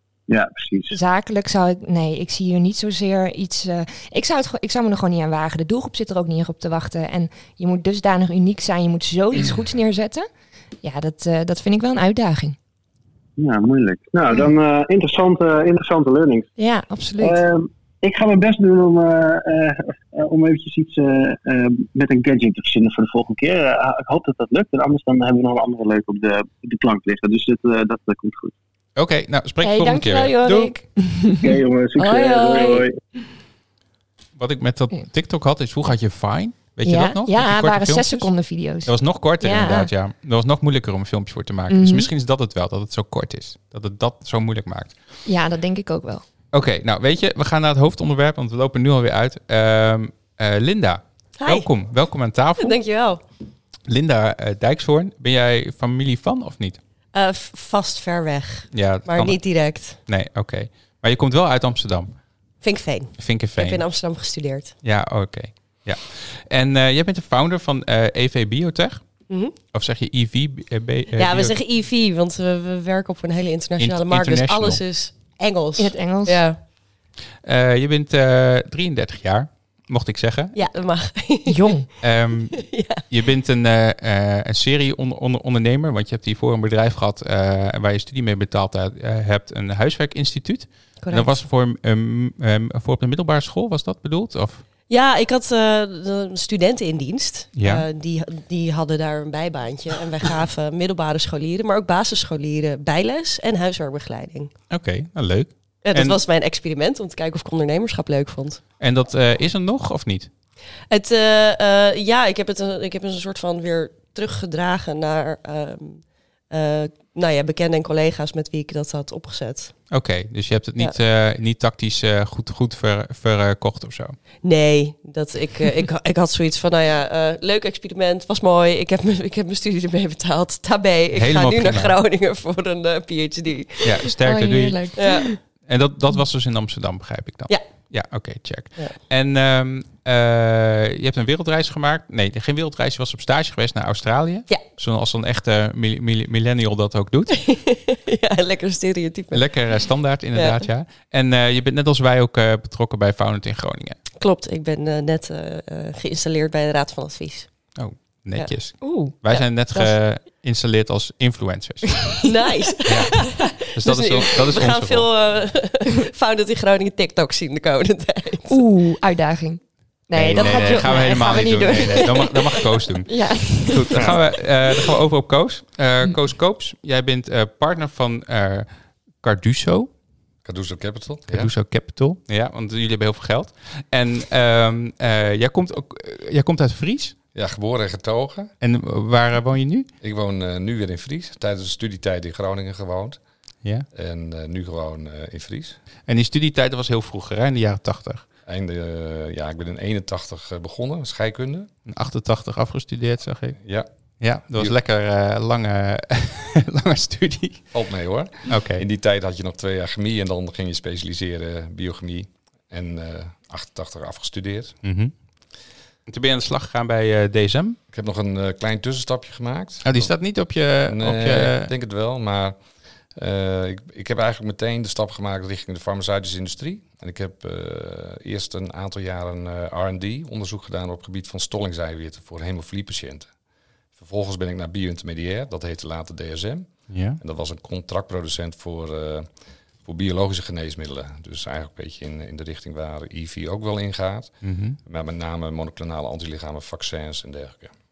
Ja, precies. Zakelijk zou ik, nee, ik zie hier niet zozeer iets. eh, ik, zou het, gewoon- ik zou me er gewoon niet aan wagen. De doelgroep zit er ook niet op te wachten. En je moet dusdanig uniek zijn, je moet zoiets goeds neerzetten. Ja, dat, eh, dat vind ik wel een uitdaging. Ja, moeilijk. Nou, dan eh, interessante, interessante learnings. Ja, absoluut. Ehm, ik ga mijn best doen om, eh, eh, eh, om eventjes iets eh, eh, met een gadget te verzinnen voor de volgende keer. Eh, ik hoop dat dat lukt. En anders dan hebben we nog een andere leuk op de, op de plank liggen. Dus dit, eh, dat eh, komt goed. Oké, nou, spreek je hey, volgende keer. dankjewel weer. Doei. Jorik. Oké jongens, succes. Hoi, hoi. Wat ik met dat TikTok had, is vroeger had je Vine. Weet je ja, dat nog? Met die ja korte waren zes filmpjes. seconden video's. Dat was nog korter Ja. inderdaad, ja. Dat was nog moeilijker om een filmpje voor te maken. Dus Mhm. misschien is dat het wel, dat het zo kort is. Dat het dat zo moeilijk maakt. Ja, dat denk ik ook wel. Oké, nou weet je, we gaan naar het hoofdonderwerp, want we lopen nu alweer uit. Ehm, eh, Linda, Hi. welkom. Welkom aan tafel. Dankjewel. Linda eh, Dijkshoorn, ben jij familie van of niet? Eh, v- vast ver weg, Ja, dat maar kan- niet direct. Nee, oké. Maar je komt wel uit Amsterdam, Vinkveen. Ik Vinkenveen. heb in Amsterdam gestudeerd. Ja, oké. Ja. En eh, jij bent de founder van eh, EV Biotech? Mhm. Of zeg je EV? eh, B- eh, ja, we Bio- zeggen IV, want we, we werken op een hele internationale In- markt. international. Dus alles is Engels. In het Engels. Ja. Eh, je bent eh, 33 jaar, mocht ik zeggen. ja, dat mag. Jong. Ehm, Je bent een, eh, eh, een serie on- on- ondernemer, want je hebt hiervoor een bedrijf gehad eh, waar je studie mee betaald eh, hebt, een huiswerkinstituut. En dat Correct. was voor, ehm, ehm, voor op de middelbare school, was dat bedoeld? Of? Ja, ik had eh, de studenten in dienst. Ja. Eh, die, die hadden daar een bijbaantje. En wij gaven middelbare scholieren, maar ook basisscholieren bijles en huiswerkbegeleiding. Oké, nou leuk. Ja, dat En- was mijn experiment om te kijken of ik ondernemerschap leuk vond. En dat eh, is er nog of niet? Het, eh, eh, ja, ik heb het een, ik heb een soort van weer teruggedragen naar ehm, eh, nou ja, bekenden en collega's met wie ik dat had opgezet. Oké, dus je hebt het niet, eh, niet tactisch eh, goed, goed ver- verkocht of zo. Nee, dat ik, eh, ik, ik had zoiets van, nou ja, eh, leuk experiment, was mooi. Ik heb, mijn- ik heb mijn studie ermee betaald. Tabé, ik Helemaal ga nu naar prima. Groningen voor een eh, PhD. Ja, sterkte, oh, doei. heerlijk. Ja. En dat, dat was dus in Amsterdam, begrijp ik dan? Ja. Ja, oké, check. Ja. En ehm, eh, je hebt een wereldreis gemaakt. Nee, geen wereldreis. Je was op stage geweest naar Australië. Ja. Zoals een echte mil- mil- millennial dat ook doet. ja, lekker stereotype. Lekker eh, standaard inderdaad, ja. En eh, je bent net als wij ook eh, betrokken bij Founded in Groningen. Klopt, ik ben eh, net eh, eh, geïnstalleerd bij de Raad van Advies. Oh, Netjes. Oeh. Wij Ja, zijn net dat is- geïnstalleerd als influencers. Dus, Nice. Dus dat is, nu- wel- dat is We onze gaan rol. veel eh, found Founded in Groningen TikTok zien de komende tijd. Oeh, uitdaging. Nee, dat gaat nee, je- gaan we nee, helemaal gaan we niet doen. niet Nee, nee, dan, mag, dan mag Koos doen. Ja. Hm. Goed, dan gaan we, eh, dan gaan we over op Koos. Eh, Koos Koops, jij bent eh, partner van eh, Carduso. Cardozo Capital. Ja. Caruso Capital. Ja, want jullie hebben heel veel geld. En ehm, eh, jij, komt ook, eh, jij komt uit Fries. Ja, geboren en getogen. En waar eh, woon je nu? Ik woon eh, nu weer in Fries. Tijdens de studietijd in Groningen gewoond. Ja. En eh, nu gewoon eh, in Fries. En die studietijd dat was heel vroeger, hè, in de jaren 80. Einde, eh, ja, ik ben in 81 eh, begonnen, scheikunde. In 88 afgestudeerd, zag ik. Ja, Hm. Ja, dat was Ja. lekker eh, lange, lange studie. valt mee hoor. Oké. In die tijd had je nog twee jaar chemie en dan ging je specialiseren biochemie. En eh, 88 afgestudeerd. Mhm. En Toen ben je aan de slag gegaan bij eh, DSM. Ik Nou, heb nog een eh, klein tussenstapje gemaakt. Oh, die staat niet op je... op Nee, je ik denk het wel, maar eh, Eh, ik, ik heb eigenlijk meteen de stap gemaakt richting de farmaceutische industrie. En ik heb eh, eerst een aantal jaren eh, R&D onderzoek gedaan op het gebied van stollingseiwitten voor hemofiliepatiënten. Vervolgens ben ik naar bio-intermediair, dat heette later DSM. Ja. En dat was een contractproducent voor, eh, voor biologische geneesmiddelen. Dus eigenlijk een beetje in, in de richting waar IV ook wel ingaat. Mhm. Maar met name monoclonale antilichamen, vaccins en dergelijke.